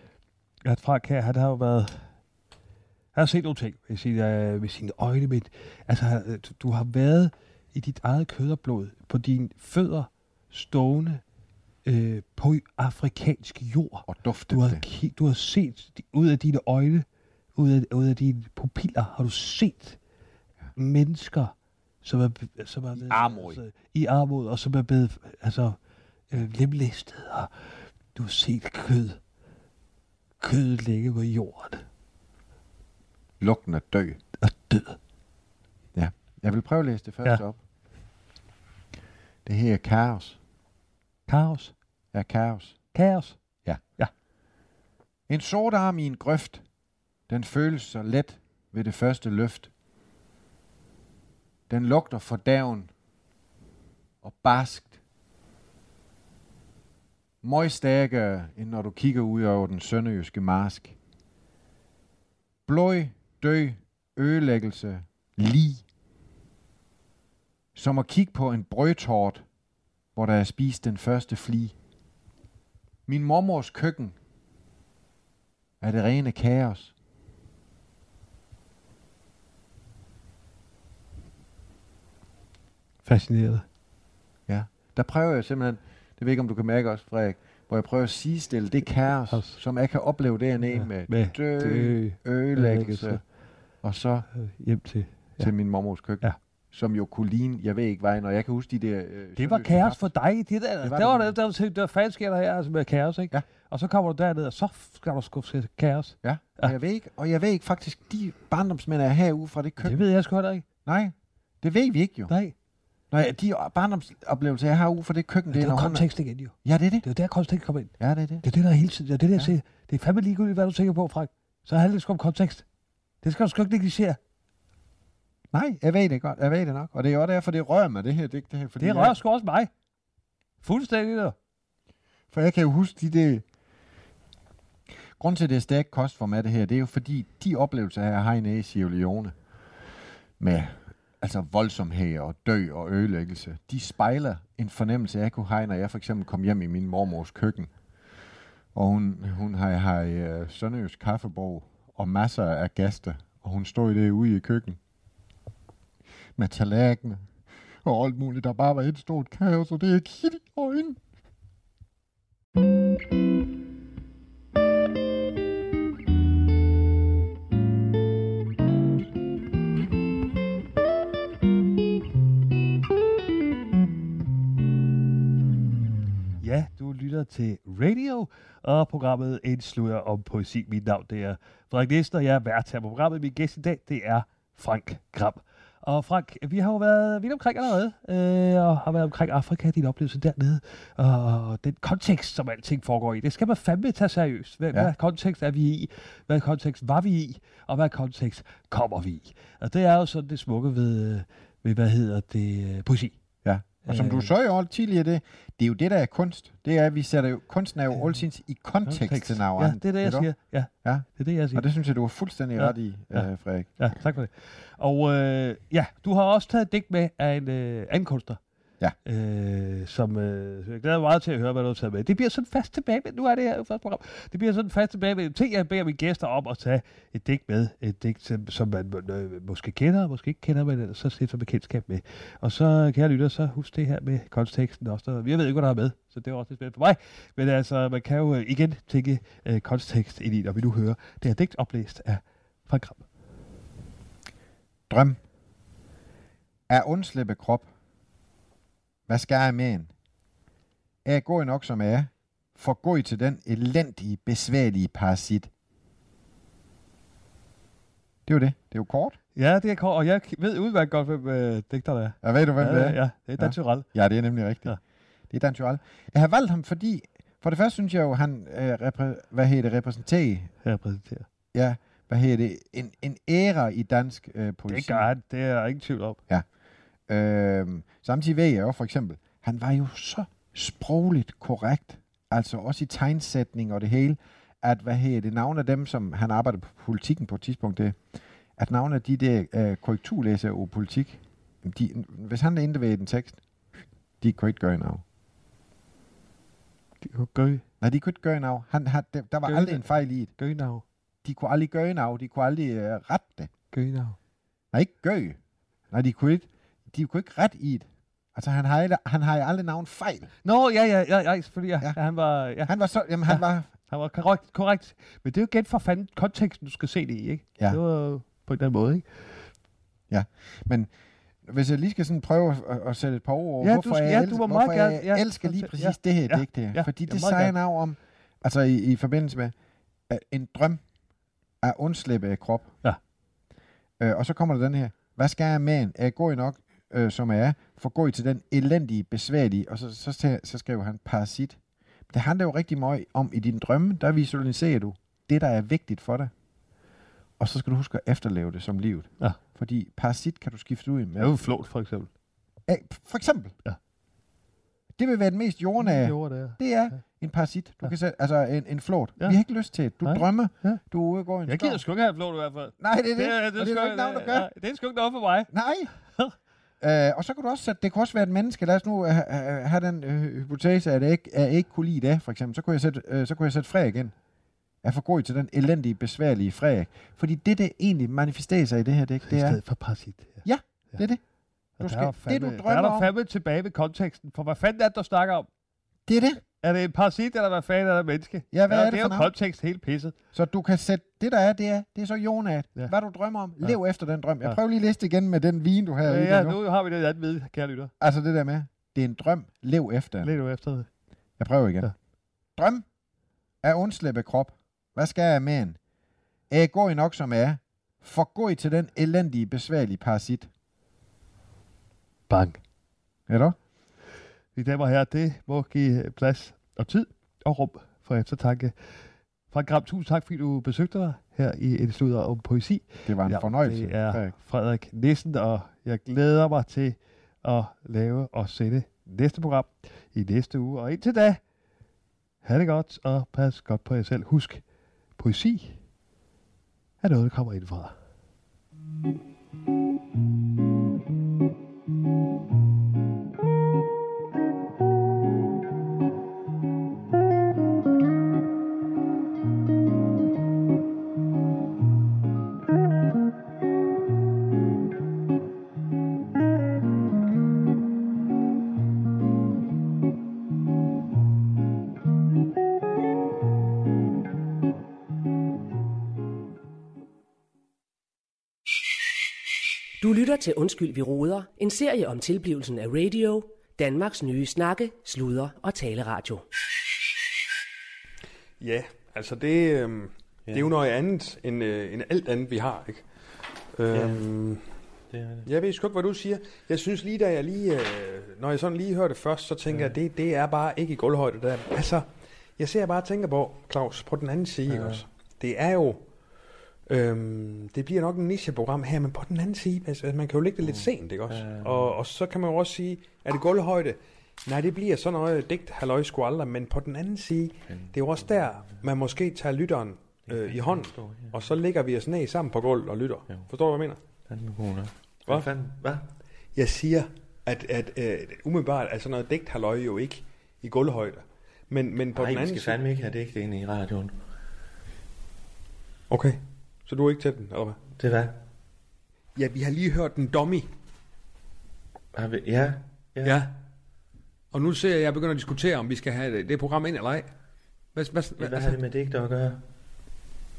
at Frank her, han har jo været... Han har set nogle ting med sine, øh, med sine øjne, men altså, han- øh, du- du har været i dit eget kød og blod, på dine fødder stående øh, på afrikansk jord. Og dufte Du har, det. ki- du har set de- ud af dine øjne, ud af, ud af dine pupiller, har du set mennesker, som er, be- som er I armod. Altså, I armod, og som er blevet altså, øh, lemlæstet, og du har set kød. Kød ligge på jorden Lugten af dø. og død. Ja, jeg vil prøve at læse det første ja. Ja. op. Det her er kaos. Kaos. Ja, kaos. Kaos. En sort arm i en grøft. Den føles så let ved det første løft. Den lugter for dagen og barskt. Møj stærkere, end når du kigger ud over den sønderjyske marsk. Blod, dø, ødelæggelse, lig. Som at kigge på en brødtort, hvor der er spist den første fli. Min mormors køkken er det rene kaos. Fascineret. Ja. Der prøver jeg simpelthen, det ved jeg ikke, om du kan mærke også, Frederik, hvor jeg prøver at sidestille det kaos, Kaos. som jeg kan opleve dernede ja, med, med dø, dø, ødelæggelse, ødelæggelse. og så Øh, Hjem til. ja. til min mormors køkken, ja. Ja. som jo kunne ligne, jeg ved ikke vejen, og jeg kan huske de der... Øh, Det var kaos for dig. Det der, det Det var var der, var det. der, der, der, der fanden sker der her altså med kaos, ikke? Ja. Og så kommer du derned, og så skal du skuffe til kaos. Ja, og jeg ved ikke, og jeg ved ikke faktisk, de barndomsmænd er herude fra det køkken. Det ved jeg sgu heller ikke. Nej, det ved vi ikke jo. Nej. Nej, de barndomsoplevelser, jeg har ude fra det køkken, Det er når jo hun kontekst igen, jo. Ja, det er Det det. er jo der, kontekst kommer ind. Ja, det er det. Det er det, der hele tiden. Det er det, der Ja. ja. siger. Det er fandme ligegyldigt, hvad du tænker på, Frank. Så handler det sgu om kontekst. Det skal du sgu ikke negligere. Nej, jeg ved det godt. Jeg ved det nok. Og det er jo derfor, det rører mig, det her digt. Det, her, fordi Det jeg, rører sgu også mig. Fuldstændig der. For jeg kan jo huske de der... Grunden til, at det er stærk kost for mig, det her, det er jo fordi, de oplevelser, jeg har i i Sierra Leone, med altså voldsomhed og død og ødelæggelse, de spejler en fornemmelse, jeg kunne have, når jeg for eksempel kom hjem i min mormors køkken. Og hun, hun har, har øh, Sønderjysk kaffebog og masser af gæster, og hun stod derude i køkkenet med tallerkener og alt muligt, der bare var et stort kaos, og det er kigge i øjnene. lytter til Radio og programmet En Sludder om Poesi. Mit navn det er Frederik Nissen, og jeg er vært her på programmet. Min gæst i dag, det er Frank Gram. Og Frank, vi har jo været vidt omkring allerede, øh, og har været omkring Afrika, din oplevelse dernede, og den kontekst, som alting foregår i. Det skal man fandme tage seriøst. Hvad, ja. Ja. hvad kontekst er vi i? Hvad kontekst var vi i? Og hvad kontekst kommer vi i? Og det er jo sådan det smukke ved, øh, ved hvad hedder det, øh, poesi. Ja. Og som Øh. du så jo alt tidligere, det, det er jo det, der er kunst. Det er, at vi sætter jo, kunsten er jo altid i konteksten af Ja, anden, det er det, ved jeg du? siger. Ja, Ja. det er det, jeg siger. Og det synes jeg, du har fuldstændig Ja. ret i, Ja. øh, Frederik. Ja, tak for det. Og øh, ja, du har også taget et digt med af en øh, anden kunstner. Ja. Øh, som øh, jeg glæder mig meget til at høre, hvad du har taget med. Det bliver sådan fast tilbage med, nu er det her jo første program, det bliver sådan fast tilbage med en ting, jeg beder mine gæster om at tage et digt med. Et digt, som, som man må- øh, måske kender, måske ikke kender, men ellers så stifter man kendskab med. Og så, kære lytter, så husk det her med konteksten også. Der, jeg ved ikke, hvad der er med, så det var også lidt spændende for mig. Men altså, man kan jo øh, igen tænke øh, kontekst ind i, når vi nu hører det her digt oplæst af Frank Gram. Drøm. Er undslippe krop. Hvad skal jeg med en? Er jeg god nok, som jeg er? For god til den elendige, besværlige parasit. Det er jo det. Det er jo kort. Ja, det er kort, og jeg ved udmærket godt, hvem øh, digteren er. Jeg ved du, hvem ja, det er? Ja, det er Dan Ja. Tyrell. Ja, det er nemlig rigtigt. Ja. Ja. Det er Dan Tural. Jeg har valgt ham, fordi for det første synes jeg jo, han øh, repræ- hvad hedder det, repræsenterer Jeg præsenterer. ja, hvad hedder det, en, en æra i dansk øh, poesi. Det gør han, det er jeg ingen tvivl om. Øh, samtidig ved jeg jo for eksempel, han var jo så sprogligt korrekt, altså også i tegnsætning og det hele, at hvad hedder det, navn af dem, som han arbejdede på politikken på et tidspunkt, det, at navn af de der øh, korrekturlæsere af politik, de, hvis han endte ved en tekst, de kunne ikke gøre en af. Det er jo gø, Nej, de kunne ikke gøre en af. Han, han, der, der var Gør aldrig det. en fejl i det. gønav, De kunne aldrig gøre en af. De kunne aldrig øh, rette det. gønav. Nej, ikke gø. Nej, de kunne ikke, de kunne ikke rette i det. Altså, han har, aldrig- han har aldrig navn fejl. Nå, ja, ja, ja, ja selvfølgelig, ja. ja. Ja. Han var, ja, Han var så, jamen, han Ja. ja. var, han var korrekt, korrekt. Men det er jo igen for fanden konteksten, du skal se det i, ikke? Ja. Det var jo på en eller anden måde, ikke? hvis jeg lige skal sådan prøve at, at sætte et par ord over, Ja, du hvorfor skal- jeg, ja, elsker, du må meget hvorfor jeg gerne- ja, elsker lige fortæl. præcis Ja, det her ja, digt her, ja, fordi ja, det meget siger gerne. en af om, altså i, i forbindelse med, at en drøm er undslippe af krop. Ja. Øh, og så kommer der den her, hvad skal jeg med en? Er jeg god nok, øh, som jeg er, for god til den elendige, besværlige, og så, så, så, så skriver han parasit. Det handler jo rigtig meget om, i din drømme, der visualiserer du det, der er vigtigt for dig. Og så skal du huske at efterleve det som livet. Ja. Fordi parasit kan du skifte ud med Det er jo flot, for eksempel. af, for eksempel. Ja. Det vil være den mest jordnære. Jo, det er. Det er en parasit. Du Ja. kan sætte, altså en, en flot. Ja. Ja. Vi har ikke lyst til det. Du Nej. drømmer. Ja. Du er ude og går i en Jeg skov. gider sgu ikke have flot i hvert fald. Nej, det er det. Det, er- det, det, det er jo ikke navn, der gør. nej, Det er sgu ikke noget for mig. Nej. øh, og så kan du også sætte, det kunne også være et menneske. Lad os nu øh, øh, have den øh, hypotese, at jeg, ikke, at jeg ikke kunne lide det, for eksempel. Så kunne jeg sætte, øh, så kunne jeg sætte Frederik ind. Jeg er for god til den elendige, besværlige Frederik. Fordi det, det egentlig manifesterer sig i det her dæk, I det er, stedet for parasit. Ja. det er det. Og Du der skal- er jo det, du fandme, der er drømmer der om- fandme tilbage ved konteksten, for hvad fanden er det, du snakker om? Det er det. Er det en parasit, eller hvad fanden er det menneske? Ja, hvad ja, er det det for er jo navn? kontekst helt pisset. Så du kan sætte, det der er, det er, det er så Jonat. Ja. Ja. Hvad du drømmer om, Ja. lev efter den drøm. Jeg Ja. prøver lige at liste igen med den vin, du har Ja, i ja, dig nu. nu har vi det andet med, kære lytter. Altså det der med, det er en drøm, lev efter den. Lidt nu efter det. Jeg prøver igen. Ja. Ja. Drøm er undslippe krop. Hvad skal jeg med en? Er jeg god nok, som jeg er? For god til den elendige, besværlige parasit. Bang. Er du? Mine damer og herrer, det må give øh, plads og tid og rum for eftertanke. Frank Gram, tusind tak, fordi du besøgte dig her i en sludder om poesi. Det var en ja, fornøjelse. Det er Frederik. Frederik Nissen, og jeg glæder mig til at lave og sende næste program i næste uge. Og indtil da, ha' det godt, og pas godt på jer selv. Husk, poesi er noget, der kommer indfra. Du lytter til Undskyld, vi roder, en serie om tilblivelsen af radio, Danmarks nye snakke, sludre og taleradio. Ja, altså det, øhm, ja. det er jo noget andet end, øh, end alt andet, vi har, ikke? Øhm, ja. Det er det. Jeg ved sgu ikke, hvad du siger. Jeg synes lige, da jeg lige, øh, når jeg sådan lige hørte det først, så tænker ja. jeg, det, det er bare ikke i gulvhøjde. Der. Altså, jeg ser bare og tænker på, Claus, på den anden side ja. også. Det er jo, øhm, det bliver nok en nicheprogram her, men på den anden side, altså, man kan jo lægge det lidt sent, ikke også? Ja. Og, og så kan man jo også sige, er det gulvhøjde? Nej, det bliver sådan noget digt, halløj, sgu aldrig, men på den anden side, det er jo også der, man måske tager lytteren øh, i hånden, og så ligger vi os ned sammen på gulvet og lytter. Jo. Forstår du, hvad jeg mener? Fanden god nok. Hvad? Hvad fanden? Hvad? Jeg siger, at, at øh, umiddelbart er sådan noget digt halløj jo ikke i gulvhøjde. Men, men på Nej, den vi anden skal side... fandme ikke have det ikke inde i radioen. Okay, så du er ikke til den, eller hvad? Det er hvad? Ja, vi har lige hørt den dummy. Har vi... Ja. Ja. Og nu ser jeg, at jeg begynder at diskutere, om vi skal have det, det program ind eller ej. Hvad, hvad, altså, Hvad, hvad har det med digter at gøre?